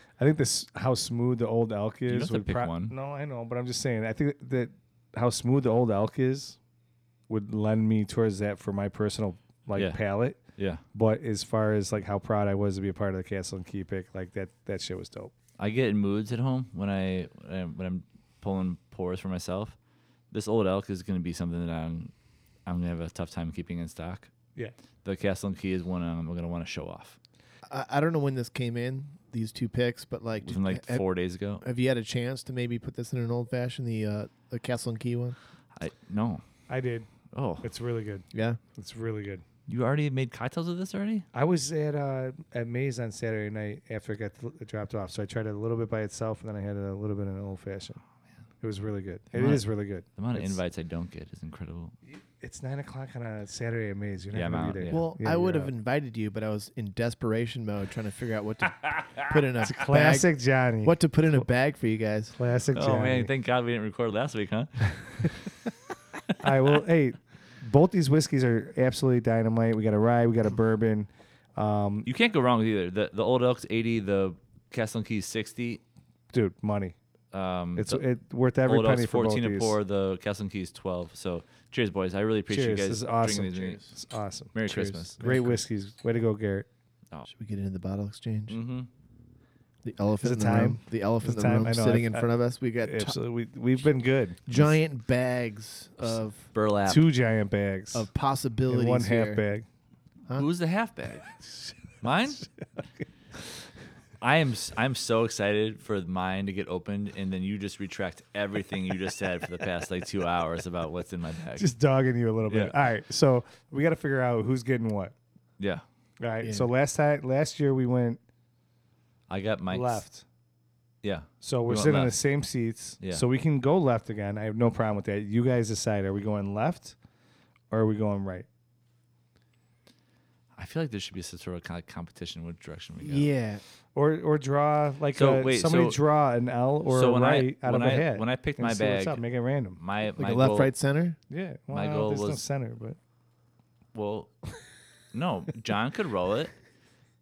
I think this how smooth the old elk is. don't have to would pick one. No, I know, but I'm just saying. I think that how smooth the old elk is would lend me towards that for my personal like Yeah. palate. yeah. But as far as like how proud I was to be a part of the Castle and Key pick, like that that shit was dope. I get in moods at home when I when I'm- when I'm pulling pours for myself. This old elk is going to be something that I'm I'm going to have a tough time keeping in stock. Yeah. The Castle and Key is one I'm going to want to show off. I, I don't know when this came in, these two picks, but like, Within like have, four days ago. have you had a chance to maybe put this in an old fashioned, the uh, the Castle and Key one? I no. I did. Oh, It's really good. Yeah. It's really good. you already made cocktails of this already? I was at uh at Maze on Saturday night after it got th- dropped off, so I tried it a little bit by itself, and then I had it a little bit in an old fashioned. It was really good. It Nice. is really good. The amount of It's- invites I don't get is incredible. It's nine o'clock on a Saturday at Maze. You're not Yeah, I'm gonna out, be there. yeah. Well, Yeah, I you're would have out. invited you, but I was in desperation mode trying to figure out what to put in a bag- Classic Johnny. what to put in a bag for you guys. Classic Johnny. Oh man, thank God we didn't record last week, huh? I will. Hey, both these whiskeys are absolutely dynamite. We got a rye. We got a bourbon. Um, You can't go wrong with either. The the old elk's eighty, the Castle and Key's sixty. dude, money. Um, It's the it, worth every old penny elk's for both fourteen and these. pour, the Castle and Key's twelve. So cheers, boys. I really appreciate Cheers. you This guys is awesome. drinking these. It's awesome. Merry Cheers. Christmas. Great whiskeys. Way to go, Garrett. Should we get into the bottle exchange? Oh. Mm-hmm. The elephant in Is it the room. time? The elephant in Is it the time? room I know, sitting I- in I- front of us. We got t- Absolutely. We, we've been good. giant bags of Burlap. Two giant bags. of possibilities. and one here. half bag. Huh? Who's the halfback? Mine. I am s- I'm so excited for mine to get opened, and then you just retract everything you just said for the past like two hours about what's in my bag. Just dogging you a little bit. Yeah. All right. So we got to figure out who's getting what. yeah, All right. Yeah. So last time, last year we went I got Mike's. left. Yeah, So We we're went sitting in the left. same seats. Yeah. So we can go left again. I have no problem with that. You guys decide. Are we going left or are we going right? I feel like there should be some sort of kind of competition which direction we go. Yeah. Or or draw like So, a, wait, somebody so- draw an L or so a when I- right out when of a I- hat. when I picked and my see what's bag- up. make it random. My Like my a left, goal- right, center. Yeah. Well, My goal there's no was- center, but Well, no, John could roll it,